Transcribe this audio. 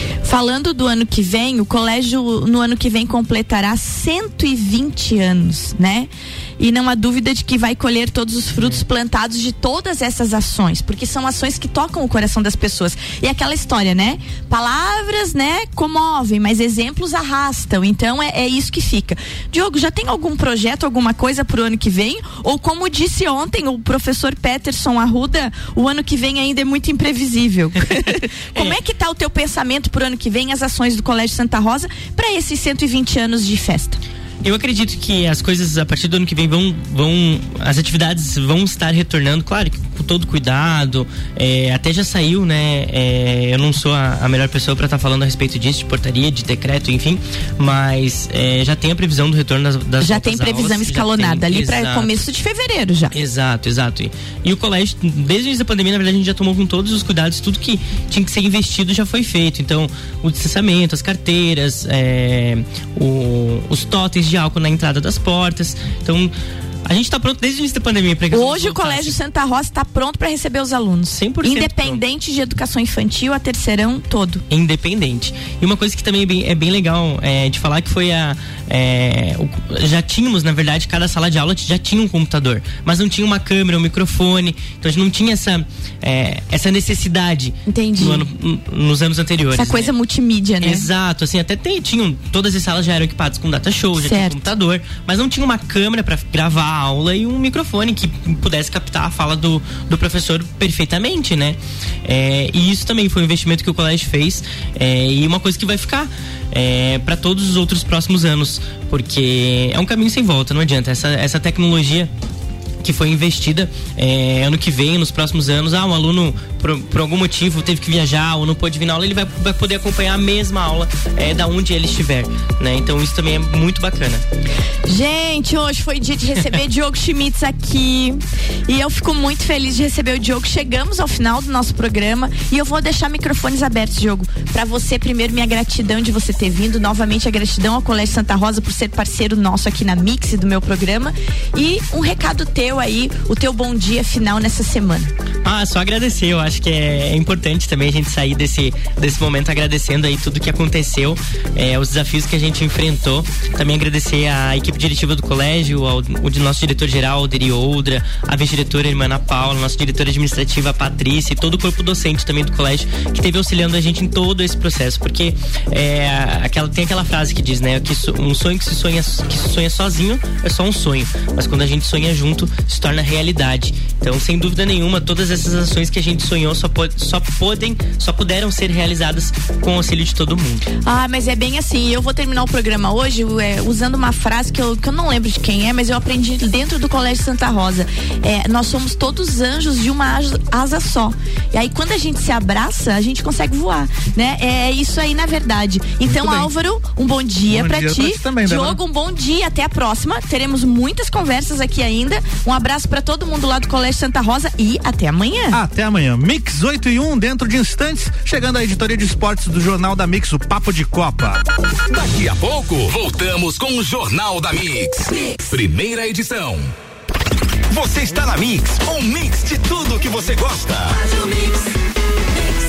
Falando do ano que vem, o colégio no ano que vem completará 120 anos, né? E não há dúvida de que vai colher todos os frutos plantados de todas essas ações, porque são ações que tocam o coração das pessoas. E aquela história, né? Palavras, né, comovem, mas exemplos arrastam. Então é, é isso que fica. Diogo, já tem algum projeto, alguma coisa pro ano que vem? Ou como disse ontem o professor Peterson Arruda, o ano que vem ainda é muito imprevisível. como é que tá o teu pensamento pro ano que vem, as ações do Colégio Santa Rosa para esses 120 anos de festa? Eu acredito que as coisas a partir do ano que vem vão, vão as atividades vão estar retornando, claro, que com todo cuidado. é, até já saiu, né? é, eu não sou a, a melhor pessoa para estar falando a respeito disso, de portaria, de decreto, enfim, mas é, já tem a previsão do retorno das, das já tem previsão aulas, escalonada tem, ali para começo de fevereiro já. Exato, exato. E, e o colégio, desde o início da pandemia, na verdade, a gente já tomou com todos os cuidados, tudo que tinha que ser investido já foi feito. Então, o distanciamento, as carteiras, é, os totens de álcool na entrada das portas. Então, a gente está pronto desde o início da pandemia para Hoje o. Colégio Santa Rosa está pronto para receber os alunos. 100% Independente de educação infantil a terceirão todo. independente. E uma coisa que também é bem, é bem legal é, de falar que foi a. é, já tínhamos, na verdade, cada sala de aula já tinha um computador, mas não tinha uma câmera, um microfone. Então a gente não tinha essa, é, essa necessidade Entendi. no ano- nos anos anteriores. Essa coisa né? multimídia, né? Exato, assim, até tem, tinham, todas as salas já eram equipadas com data show, já tinha um Certo. computador, mas não tinha uma câmera para gravar a aula e um microfone que pudesse captar a fala do, do professor perfeitamente, né? É, e isso também foi um investimento que o colégio fez é, e uma coisa que vai ficar para todos os outros próximos anos, porque é um caminho sem volta, não adianta. Essa, essa tecnologia que foi investida é, ano que vem, nos próximos anos. Ah, um aluno, por, por algum motivo, teve que viajar ou não pôde vir na aula, ele vai, vai poder acompanhar a mesma aula é, da onde ele estiver. Né? Então isso também é muito bacana. Gente, hoje foi dia de receber Diogo Schmitz aqui. E eu fico muito feliz de receber o Diogo. Chegamos ao final do nosso programa e eu vou deixar microfones abertos, Diogo. Para você, primeiro, minha gratidão de você ter vindo. Novamente, a gratidão ao Colégio Santa Rosa por ser parceiro nosso aqui na Mix do meu programa. E um recado teu aí, o teu bom dia final nessa semana. Ah, só agradecer. Eu acho que é, é importante também a gente sair desse, desse momento agradecendo aí tudo que aconteceu, é, os desafios que a gente enfrentou. Também agradecer à equipe diretiva do colégio, ao nosso diretor-geral, Deri Oldra, a vice-diretora irmã Ana Paula, nossa diretora administrativa, a Patrícia, e todo o corpo docente também do colégio, que esteve auxiliando a gente em todo esse processo. Porque é, aquela, tem aquela frase que diz, né, que um sonho que se sonha, que se sonha sozinho é só um sonho. Mas quando a gente sonha junto, se torna realidade. Então, sem dúvida nenhuma, todas essas ações que a gente sonhou só, pod só podem, só puderam ser realizadas com o auxílio de todo mundo. Ah, mas é bem assim. Eu vou terminar o programa hoje é, usando uma frase que eu, que eu não lembro de quem é, mas eu aprendi dentro do Colégio Santa Rosa. É, nós somos todos anjos de uma asa só. E aí, quando a gente se abraça, a gente consegue voar, né? É isso aí, na verdade. Então, Álvaro, um bom dia para ti. ti também, Diogo, um bom dia. Até a próxima. Teremos muitas conversas aqui ainda. Um abraço para todo mundo lá do Colégio Santa Rosa e até amanhã. Até amanhã. Mix 8 e 1, dentro de instantes, chegando a editoria de esportes do Jornal da Mix, o Papo de Copa. Daqui a pouco, voltamos com o Jornal da mix. mix. Primeira edição. Você está na Mix, um mix de tudo que você gosta.